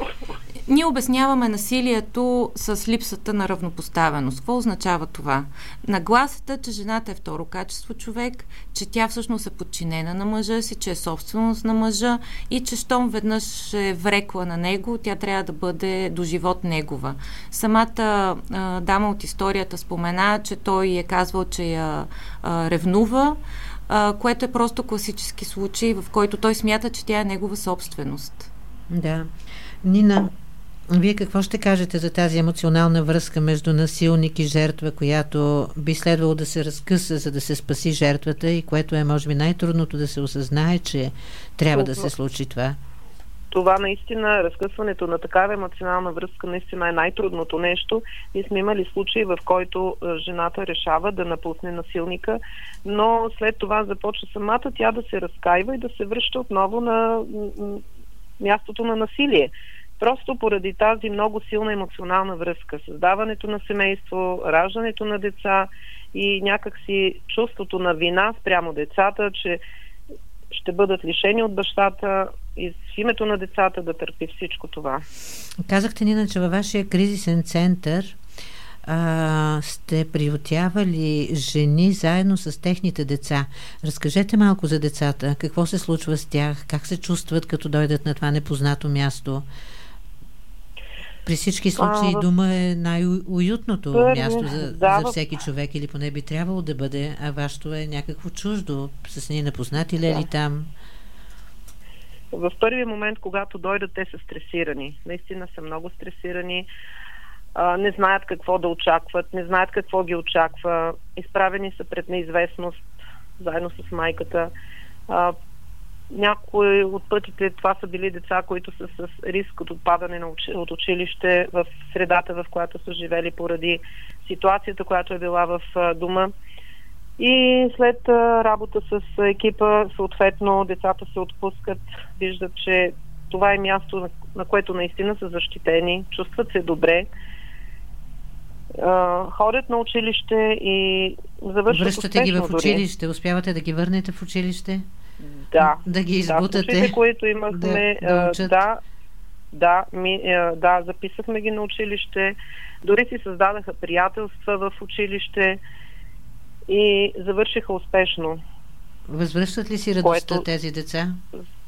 ние обясняваме насилието с липсата на равнопоставеност. Какво означава това? Нагласата, че жената е второ качество човек, че тя всъщност е подчинена на мъжа си, че е собственост на мъжа и че щом веднъж е врекла на него, тя трябва да бъде до живот негова. Самата а, дама от историята спомена, че той е казвал, че я а, ревнува, а, което е просто класически случай, в който той смята, че тя е негова собственост. Да. Нина, Вие какво ще кажете за тази емоционална връзка между насилник и жертва, която би следвало да се разкъса, за да се спаси жертвата и което е, може би, най-трудното да се осъзнае, че трябва да се случи това? Това наистина, разкъсването на такава емоционална връзка наистина е най-трудното нещо. Ние сме имали случаи, в който жената решава да напусне насилника, но след това започва самата тя да се разкаива и да се връща отново на мястото на насилие. Просто поради тази много силна емоционална връзка, създаването на семейство, раждането на деца и някакси чувството на вина спрямо децата, че ще бъдат лишени от бащата и в името на децата да търпи всичко това. Казахте ни, че във вашия кризисен център а, сте приютявали жени заедно с техните деца. Разкажете малко за децата. Какво се случва с тях? Как се чувстват, като дойдат на това непознато място? При всички случаи а, дома е най-уютното първи, място за, да, за всеки човек или поне би трябвало да бъде, а вашето е някакво чуждо. С ни непознати ли е да. там? В първия момент, когато дойдат, те са стресирани. Наистина са много стресирани. Не знаят какво да очакват, не знаят какво ги очаква. Изправени са пред неизвестност, заедно с майката. Някои от пътите това са били деца, които са с риск от отпадане от училище в средата, в която са живели поради ситуацията, която е била в дома. И след работа с екипа, съответно, децата се отпускат, виждат, че това е място, на което наистина са защитени, чувстват се добре, ходят на училище и завършват Връщате ги в училище, дори. успявате да ги върнете в училище? Да. Да ги избутате? Да, случаите, които имахме, да, да, да, да, ми, да, записахме ги на училище, дори си създадаха приятелства в училище и завършиха успешно. Възвръщат ли си радостта което... тези деца?